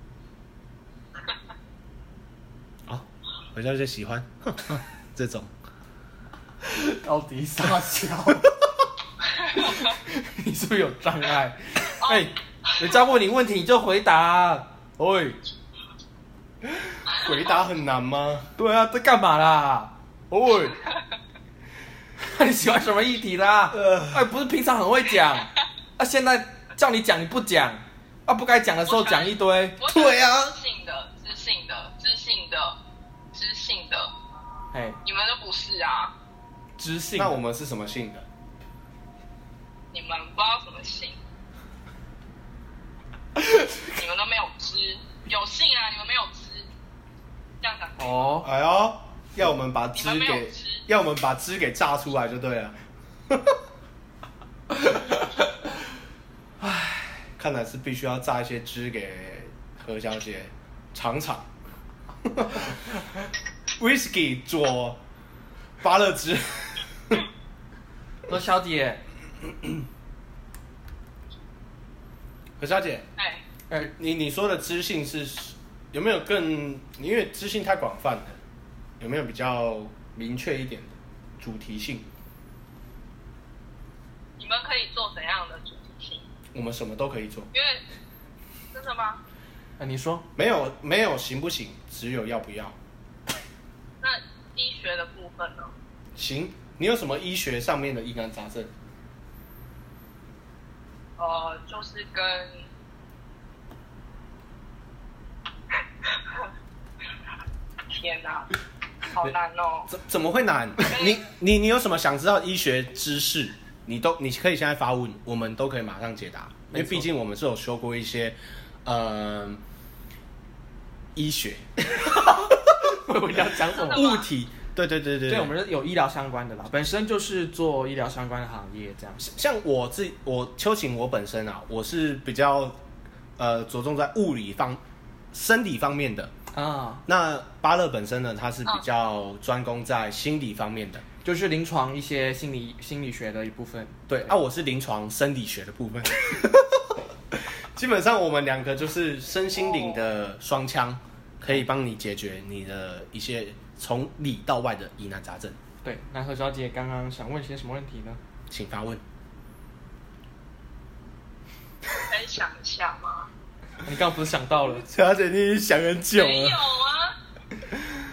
啊，何小姐喜欢 哼哼这种，到底 傻笑？你是不是有障碍？哦哎、人家问你问题你就回答。喂，回答很难吗？对啊，在干嘛啦？ 喂，那你喜欢什么议题啦？呃哎，不是平常很会讲，啊，现在叫你讲你不讲，啊，不该讲的时候讲一堆。我想对啊，知性的，知性的，知性的，知性的，哎，你们都不是啊。知性的。那我们是什么性的？你们不知道什么 姓，你们都没有知，有姓啊，你们没有知，这样讲可以吗哦，哎呦，要我们把汁你们没有给汁，要我们把汁给榨出来就对了。唉，看来是必须要榨一些汁给何小姐尝尝。Whisky 佐芭乐汁，何小姐，何小姐，哎，哎、你你说的知性是有没有更？因为知性太广泛了，有没有比较明确一点的主题性？你们可以做怎样的主题性？我们什么都可以做。因为真的吗？哎你说，没有没有行不行，只有要不要。那医学的部分呢？行，你有什么医学上面的疑难杂症？呃，就是跟， 天哪、好难哦！怎怎么会难？你你你有什么想知道医学知识？你都你可以现在发问，我们都可以马上解答，因为没错毕竟我们是有修过一些，呃，医学我要讲什么？物体，对对对对对，我们是有医疗相关的啦，本身就是做医疗相关的行业这样。像我自己，我秋瑾我本身啊，我是比较呃着重在物理方、生理方面的。啊，那巴勒本身呢，他是嗯比较专攻在心理方面的。就是临床一些心理心理学的一部分。对，啊，我是临床生理学的部分。 基本上我们两个就是身心灵的双枪，可以帮你解决你的一些从里到外的疑难杂症。对，那何小姐刚刚想问些什么问题呢？请发问。分享一下吗？你刚刚不是想到了？小姐，你已经想很久没有啊，